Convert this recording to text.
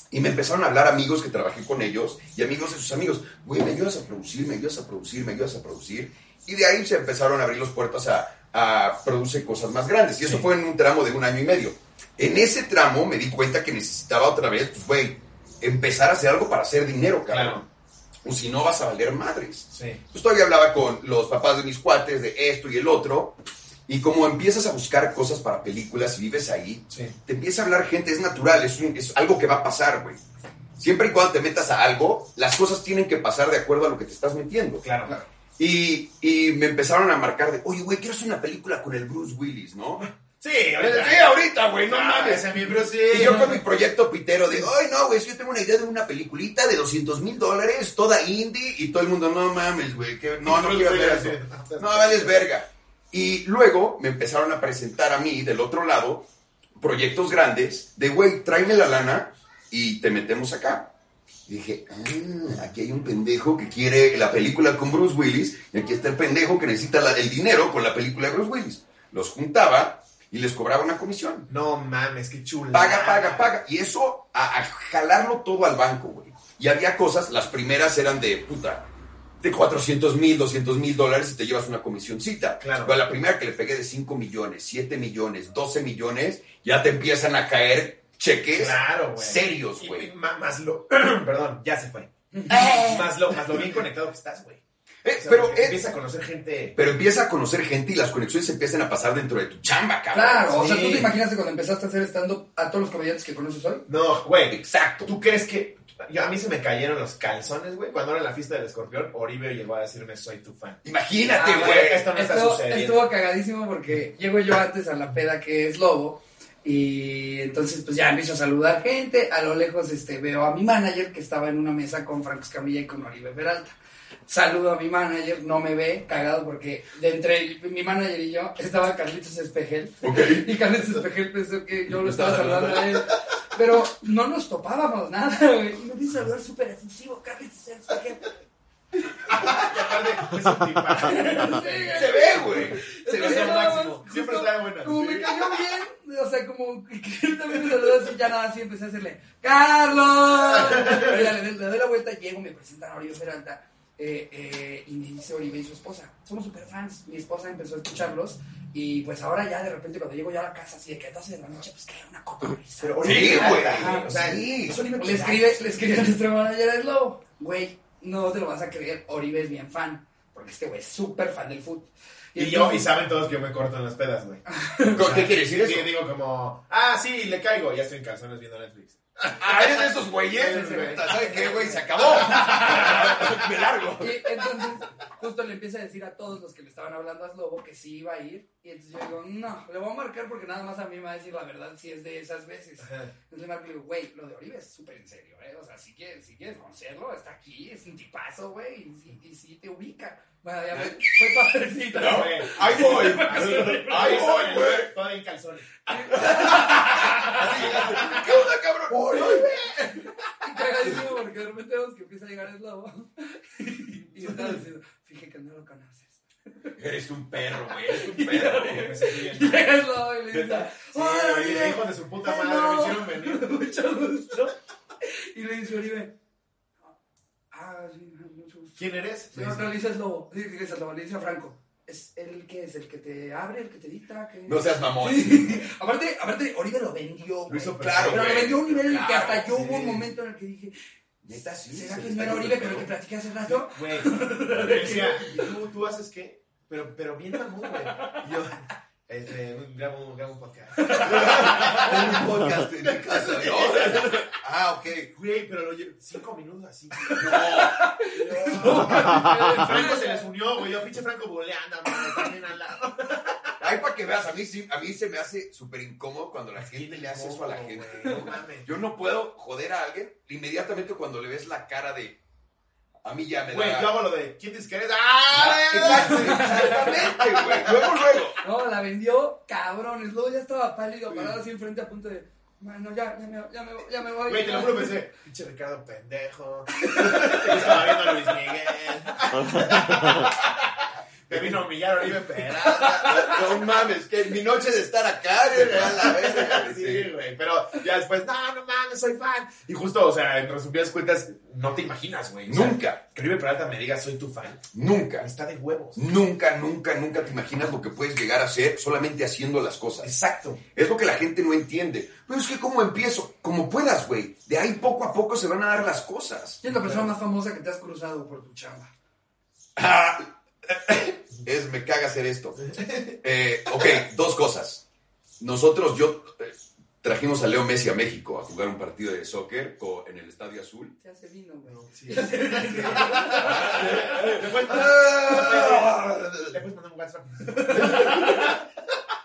y me empezaron a hablar amigos que trabajé con ellos y amigos de sus amigos. Güey, me ayudas a producir, me ayudas a producir, me ayudas a producir. Y de ahí se empezaron a abrir las puertas a, a producir cosas más grandes. Y eso Sí. fue en un tramo de un año y medio. En ese tramo me di cuenta que necesitaba otra vez, pues, güey, empezar a hacer algo para hacer dinero, cabrón Claro. o si no vas a valer madres. Sí. Pues todavía hablaba con los papás de mis cuates de esto y el otro, y como empiezas a buscar cosas para películas y vives ahí, Sí. te empieza a hablar gente, es natural, es, un- es algo que va a pasar, güey. Siempre y cuando te metas a algo, las cosas tienen que pasar de acuerdo a lo que te estás metiendo. Claro. Y, y me empezaron a marcar de, oye, güey, quiero hacer una película con el Bruce Willis, ¿no? Ah, Sí, Ah, Sí, ahorita, güey, no mames. Ese es mi Bruce. Y yo con mi proyecto pitero de, ay, no, güey, si yo tengo una idea de una peliculita de 200 mil dólares, toda indie, y todo el mundo, no mames, güey, que no, no quiero ver eso. No, vales verga. Y luego me empezaron a presentar a mí, del otro lado, proyectos grandes de, güey, tráeme la lana y te metemos acá. Y Dije, ah, aquí hay un pendejo que quiere la película con Bruce Willis y aquí está el pendejo que necesita la- el dinero con la película de Bruce Willis. Los juntaba y les cobraba una comisión. No mames, qué chula. Paga, paga, paga. Y eso, a, a jalarlo todo al banco, güey. Y había cosas, las primeras eran de, puta, de 400 mil, 200 mil dólares y te llevas una comisioncita. Claro. Pero a la primera que le pegué de 5 millones, 7 millones, 12 millones, ya te empiezan a caer cheques Claro, güey. serios, Y- y güey. ma- Más lo. Perdón, ya se fue. Más lo, más lo bien conectado que estás, güey. Eh, O sea, pero, porque eh, empieza a conocer gente. pero empieza a conocer gente y las conexiones se empiezan a pasar dentro de tu chamba, cabrón. Claro, o sea, Sí. ¿tú te imaginaste cuando empezaste a hacer stand-up a todos los comediantes que conoces hoy? No, güey. Exacto. ¿Tú crees que.? Yo, a mí se me cayeron los calzones, güey. Cuando era la fiesta del escorpión, Oribe llegó a decirme: Soy tu fan. Imagínate, Ah, güey. güey, esto no está Estuvo- sucediendo. estuvo cagadísimo porque llego yo antes a la peda que es Lobo y entonces pues ya empiezo a saludar gente, a lo lejos este veo a mi manager que estaba en una mesa con Franco Escamilla y con Oribe Peralta. Saludo a mi manager, no me ve, cagado porque de entre el- mi manager y yo estaba Carlitos Espejel. Ok. Y Carlitos Espejel pensó que yo lo Estaba estaba saludando a él. Pero no nos topábamos nada, güey. Y me dice saludar súper efusivo, Carlitos Espejel. Y aparte, es un tipazo. Se ve, güey. Se Entonces, lo hacía nada máximo. pues, más, Siempre justo, estaba buena. Como Sí. me cayó bien, o sea, como que él también me saludó así, ya nada, así empecé a hacerle, ¡Carlos! Mira, le, doy- le doy la vuelta, llego, me presentan a Oribe Peralta, eh, eh, y me dice Oribe y su esposa, somos super fans, mi esposa empezó a escucharlos, y pues ahora ya de repente cuando llego ya a la casa, así de que a 12 de la noche, pues que era una copa risa. Pero Sí, Oribe güey. Peralta, O sea, Sí. es Oribe Le Peralta. escribe, le escribe a nuestro manager el lobo. Güey, no te lo vas a creer, Oribe es bien fan. Porque este güey es súper fan del fútbol. Y yo, y saben todos que yo me corto en las pedas, güey. ¿Qué quiere decir Sí, eso? digo como, ah, sí, le caigo. Ya estoy en calzones viendo Netflix. Ah, eres de esos güeyes. Sí, sí, güey. ¿Sabes qué, güey? Se acabó. Me largo. Y entonces, justo le empieza a decir a todos los que le estaban hablando a Slobo que sí iba a ir. Y entonces yo digo, no, le voy a marcar porque nada más a mí me va a decir la verdad si es de esas veces. Entonces le marco y le digo, güey, lo de Oribe es súper en serio, ¿eh? O sea, si quieres, si quieres conocerlo, está aquí, es un tipazo, güey, y, sí- y sí te ubica. Bueno, ya fue, fue padrecito. No, güey. güey. Ahí voy. Así, Ahí voy, güey. Todavía en calzones. Así llegaste. ¿Qué onda, cabrón? Y cagadísimo porque de repente vemos que empieza a llegar Slobo. y está diciendo, fíjate que no lo conoces. Eres un perro, güey. Eres un perro. güey. Me sentí bien. Llega el lobo y le dice, Neta. Sí, "Hola, oye, Oribe". hijos de su puta madre, Hello. me hicieron venir. Mucho gusto. Y le dice Oribe, ah, sí, mucho gusto. ¿Quién eres? No, no, le dice al lobo, Sí, le dice al lobo, le dice a Franco, ¿es el que es? ¿El que te abre, el que te dicta? que-" No seas mamón. Sí. aparte, aparte, Oribe lo vendió, Lo güey. hizo Claro, Pero lo güey. vendió a un nivel en el que hasta yo sí. hubo un momento en el que dije, Neta, sí. ¿será se que le no era está Oribe con yendo el el que pedo. platiqué hace rato? Güey, me decía, ¿tú, ¿tú haces qué? Pero, pero bien mamón, güey. Y yo, este, grabo, grabo un podcast. Tengo un podcast en mi casa, ¿no? Ah, ok. Güey, pero lo llevo cinco minutos así. No. Franco se les unió, güey. Yo, pinche Franco boleando, mano, también al lado. Ay, para que veas, a mí, sí, a mí se me hace súper incómodo cuando la gente le hace eso a la Incómodo, gente. güey, ¿no? No mames. Yo no puedo joder a alguien inmediatamente cuando le ves la cara de. A mí ya me Güey, yo da. hago lo de ¿Quién dice que eres? ¡Ah! Exacto, exactamente, güey. Luego, luego. No, la vendió, cabrones. Luego ya estaba pálido, parado así enfrente a punto de. Mano, ya, ya me, ya me, ya me voy. Güey, te lo juro, pensé, pinche Ricardo pendejo. Yo estaba viendo a Luis Miguel. Te vino a humillar Oribe Peralta. No mames, que mi noche de estar acá se fue a la verga. güey, Sí, sí. güey. Pero ya después, no, no mames, soy fan. Y justo, o sea, en resumidas cuentas, no te imaginas, güey. O sea, Nunca, que Oribe Peralta me diga soy tu fan. nunca, Está de huevos. nunca, nunca, nunca te imaginas lo que puedes llegar a ser solamente haciendo las cosas. Exacto. Es lo que la gente no entiende. Pero es que, ¿cómo empiezo? Como puedas, güey. De ahí poco a poco se van a dar las cosas. ¿Quién es la persona más famosa que te has cruzado por tu chamba? Ah, es, me caga hacer esto. Eh, ok, dos cosas. Nosotros, yo, eh, trajimos a Leo Messi a México a jugar un partido de soccer co- en el Estadio Azul. Ya se vino, güey. Sí. Le puedes mandar- le puedes mandar un WhatsApp.